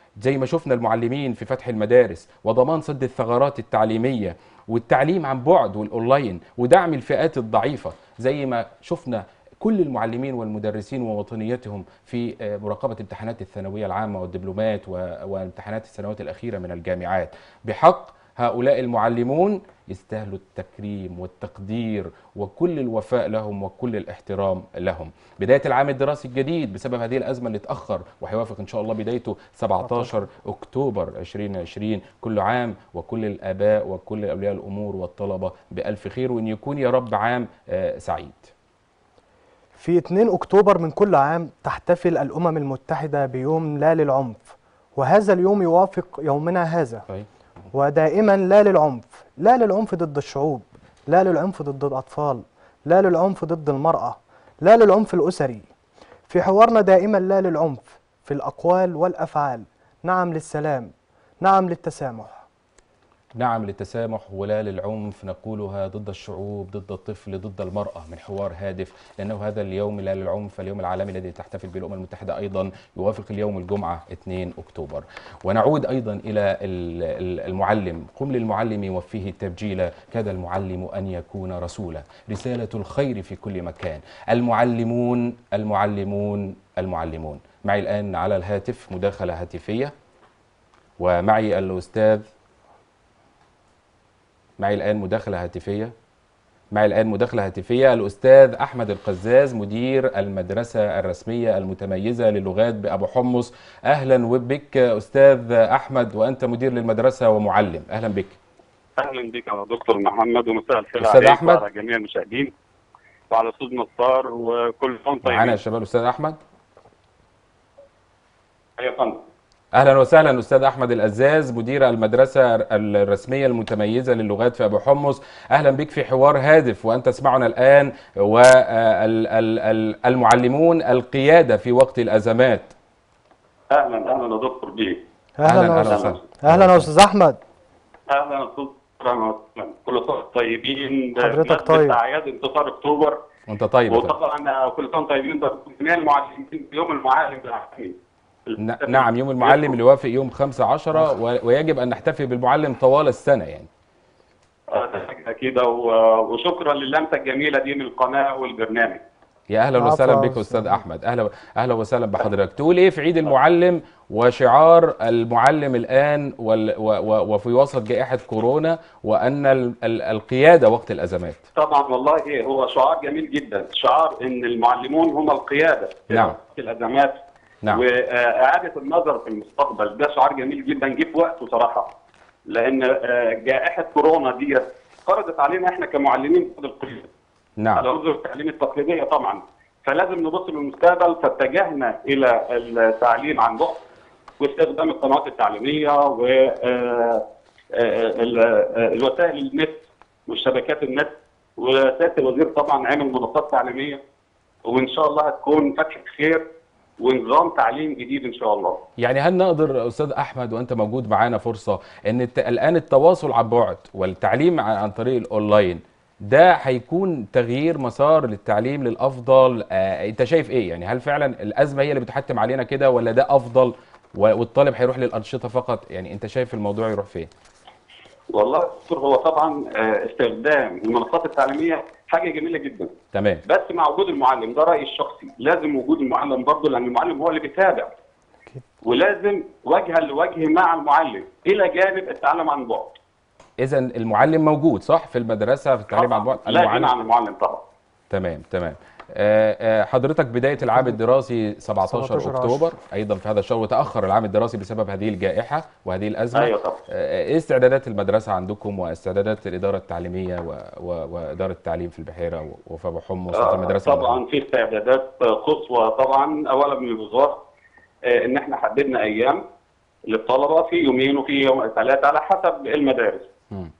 زي ما شفنا المعلمين في فتح المدارس وضمان سد الثغرات التعليمية والتعليم عن بعد والأونلاين ودعم الفئات الضعيفة زي ما شفنا كل المعلمين والمدرسين ووطنيتهم في آه، مراقبة امتحانات الثانوية العامة والدبلومات وامتحانات السنوات الأخيرة من الجامعات. بحق هؤلاء المعلمون يستاهلوا التكريم والتقدير وكل الوفاء لهم وكل الاحترام لهم. بداية العام الدراسي الجديد بسبب هذه الأزمة اللي اتأخر وهيوافق إن شاء الله بدايته 17 أكتوبر 2020 كل عام وكل الآباء وكل أولياء الأمور والطلبة بألف خير وإن يكون يا رب عام آه، سعيد. في 2 أكتوبر من كل عام تحتفل الأمم المتحدة بيوم لا للعنف وهذا اليوم يوافق يومنا هذا. طيب. ودائما لا للعنف لا للعنف ضد الشعوب لا للعنف ضد الأطفال لا للعنف ضد المرأة لا للعنف الأسري. في حوارنا دائما لا للعنف في الأقوال والأفعال. نعم للسلام نعم للتسامح. نعم للتسامح ولا للعنف نقولها ضد الشعوب ضد الطفل ضد المرأة من حوار هادف لأنه هذا اليوم لا للعنف اليوم العالمي الذي تحتفل به الأمم المتحدة أيضا يوافق اليوم الجمعة 2 أكتوبر. ونعود أيضا إلى ال- ال- المعلم. قم للمعلم وفيه التبجيل. كاد المعلم أن يكون رسولا. رسالة الخير في كل مكان. المعلمون المعلمون المعلمون. معي الآن على الهاتف مداخلة هاتفية ومعي الأستاذ معي الآن مداخلة هاتفية. معي الآن مداخلة هاتفية الأستاذ أحمد القزاز مدير المدرسة الرسمية المتميزة للغات بأبو حمص. أهلا وبك أستاذ أحمد وأنت مدير للمدرسة ومعلم. أهلا بك. أهلا بك يا دكتور محمد ومساء الخير أستاذ عليك أحمد. وعلى جميع المشاهدين وعلى أستاذ نصار وكل سنه معنا يا طيبين شباب أستاذ أحمد. يا فندم أهلا وسهلا أستاذ أحمد الأزاز مدير المدرسة الرسمية المتميزة للغات في أبو حمص. أهلا بك في حوار هادف وأنت تسمعنا الآن والمعلمون القيادة في وقت الأزمات. أهلا أهلا يا دكتور بيه. أهلا, وسهلا يا أهلا يا أستاذ أهلاً وسهلاً. كل سنه طيبين. حضرتك طيب. اعياد انتصار أكتوبر. وأنت طيب أستاذ. وطبعا كل سنه طيبين. ده جميع المعلمين يوم المعلم العالمي نعم يوم المعلم اللي وافق يوم 5 10 و- ويجب أن نحتفي بالمعلم طوال السنة يعني. آه، ده حاجة كده و- وشكرا للمسة الجميلة دي من القناة والبرنامج. يا أهلا وسهلا بك أستاذ. أستاذ أحمد. أهلا أهلا وسهلا بحضرتك. تقول إيه في عيد المعلم وشعار المعلم الآن وال و و وفي وسط جائحة كورونا وأن ال ال القيادة وقت الأزمات؟ طبعا والله إيه هو شعار جميل جدا. شعار إن المعلمون هم القيادة في نعم. وقت الأزمات. نعم. وإعادة النظر في المستقبل ده شعار جميل جدا جه في وقته صراحة لأن آه، جائحة كورونا دي فرضت علينا إحنا كمعلمين بعض القيود نعم. على وجه التعليم التقليدية طبعا. فلازم نبص للمستقبل فاتجهنا إلى التعليم عن بعد واستخدام القنوات التعليمية و آه، آه، ال- الوسائل النت والشبكات النت وسياده الوزير طبعا عمل منصات تعليمية. وإن شاء الله هتكون فتحة خير ونظام تعليم جديد إن شاء الله. يعني هل نقدر أستاذ أحمد وأنت موجود معانا فرصة إن. الآن التواصل عن بعد والتعليم عن طريق الأونلاين ده هيكون تغيير مسار للتعليم للأفضل آه أنت شايف إيه يعني هل فعلا الأزمة هي اللي بتحتم علينا كده ولا ده أفضل والطالب هيروح للأنشطة فقط يعني أنت شايف الموضوع يروح فين والله دكتور هو طبعا آه، استخدام المنصات التعليمية حاجة جميلة جدا. تمام. بس مع وجود المعلم ده رأيي الشخصي. لازم وجود المعلم برضه لأن المعلم هو اللي بيتابع. ولازم وجها لوجه مع المعلم إلى جانب التعلم عن بعد. اذا المعلم موجود صح؟ في المدرسة في التعليم عن بعد. لا غنى عن المعلم طبعا. تمام تمام. آه، آه، حضرتك بداية العام الدراسي 17 17 أكتوبر أيضا في هذا الشهر وتأخر العام الدراسي بسبب هذه الجائحة وهذه الأزمة. أيوه طبعا. آه، إيه استعدادات المدرسة عندكم واستعدادات الإدارة التعليمية و... و... وإدارة التعليم في البحيرة و- وفي أبو حمص وفي آه، المدرسة طبعا في استعدادات قصوى طبعا. اولا من الوزارة إن إحنا حددنا أيام للطلبة في يومين وفي يوم ثلاثة على حسب المدارس.